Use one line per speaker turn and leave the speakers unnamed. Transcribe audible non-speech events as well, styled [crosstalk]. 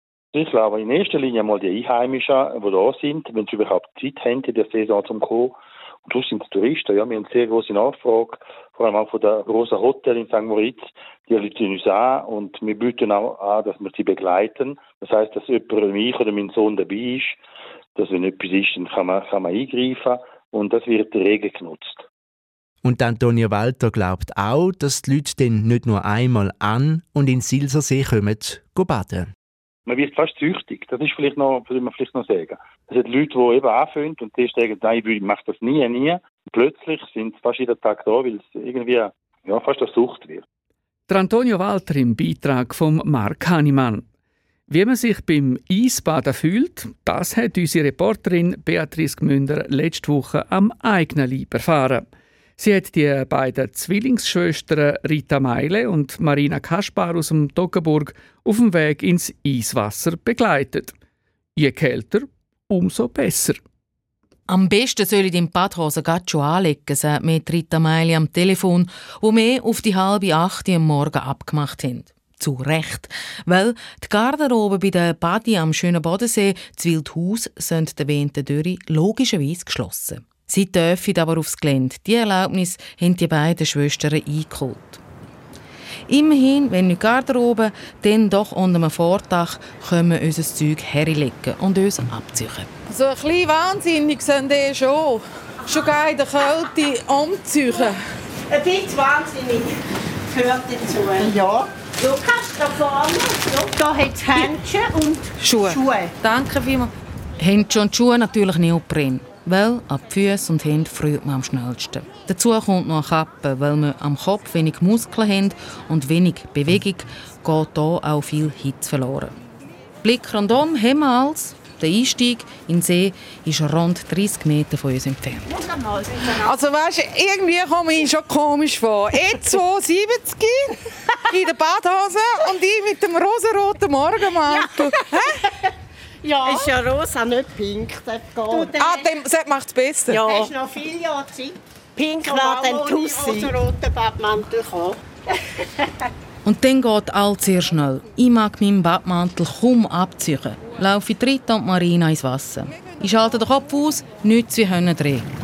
Ich glaube in erster Linie mal die Einheimischen, die da sind, wenn sie überhaupt Zeit haben, in der Saison zum kommen, und plus sind es Touristen. Ja, wir haben eine sehr große Nachfrage, vor allem auch von der großen Hotel in St. Moritz. Die rufen uns an und wir bieten auch an, dass wir sie begleiten. Das heißt, dass jemand, mich oder mein Sohn dabei ist, dass wenn etwas ist, dann kann man, kann man eingreifen und das wird rege genutzt.
Und Antonio Walter glaubt auch, dass die Leute dann nicht nur einmal an und in Silsersee kommen, go baden.
Man wird fast süchtig, das ist vielleicht noch, würde man vielleicht noch sagen. Es sind Leute, die eben anfangen und die sagen, nein, ich mache das nie, nie. Und plötzlich sind sie fast jeden Tag da, weil es irgendwie ja, fast eine Sucht wird.
Der Antonio Walter im Beitrag von Mark Hannemann. Wie man sich beim Eisbaden fühlt, das hat unsere Reporterin Beatrice Gmünder letzte Woche am eigenen Leib erfahren. Sie hat die beiden Zwillingsschwestern Rita Meile und Marina Kaspar aus dem Toggenburg auf dem Weg ins Eiswasser begleitet. Je kälter, umso besser.
Am besten soll ich im Badhose gerade schon anlegen, sagt mir Rita Meile am Telefon, wo wir auf die halbe acht am Morgen abgemacht haben. Zu Recht. Weil die Garderobe bei der Badi am schönen Bodensee, das Wildhaus, sind der Wente Dürre logischerweise geschlossen. Sie dürfen aber aufs Gelände. Die Erlaubnis haben die beiden Schwestern eingeholt. Immerhin, wenn nicht Garderobe, dann doch unter einem Vordach können wir unser Zeug herlegen und uns abziehen.
So ein bisschen wahnsinnig sind die schon. Schon geil in der Kälte umziehen.
Ein bisschen wahnsinnig gehört dazu. Ja. Du kannst da vorne, da hat es Händchen und
Schuhe.
Schuhe.
Danke vielmals. Händchen und Schuhe natürlich Neopren. Weil ab Füße und Hände friert man am schnellsten. Dazu kommt noch eine Kappe, weil wir am Kopf wenig Muskeln haben und wenig Bewegung, geht hier auch viel Hitze verloren. Blick rundum haben wir alles. Der Einstieg in den See ist rund 30 Meter von uns entfernt.
Also weißt du, irgendwie komme ich schon komisch vor. Ich 72 in der Badhose und ich mit dem rosaroten Morgenmantel.
Ja. Ist ja rosa, nicht pink. Das geht.
Ah, dem, das macht es besser.
Ja. Hast noch viele Jahre Zeit. Pink war dann Tussi. rosa Badmantel kommen. [laughs]
Und dann geht alles sehr schnell. Ich mag meinen Badmantel kaum abziehen. Laufe ich Rita und Marina ins Wasser. Ich schalte den Kopf aus, nichts wie Hönne drehen.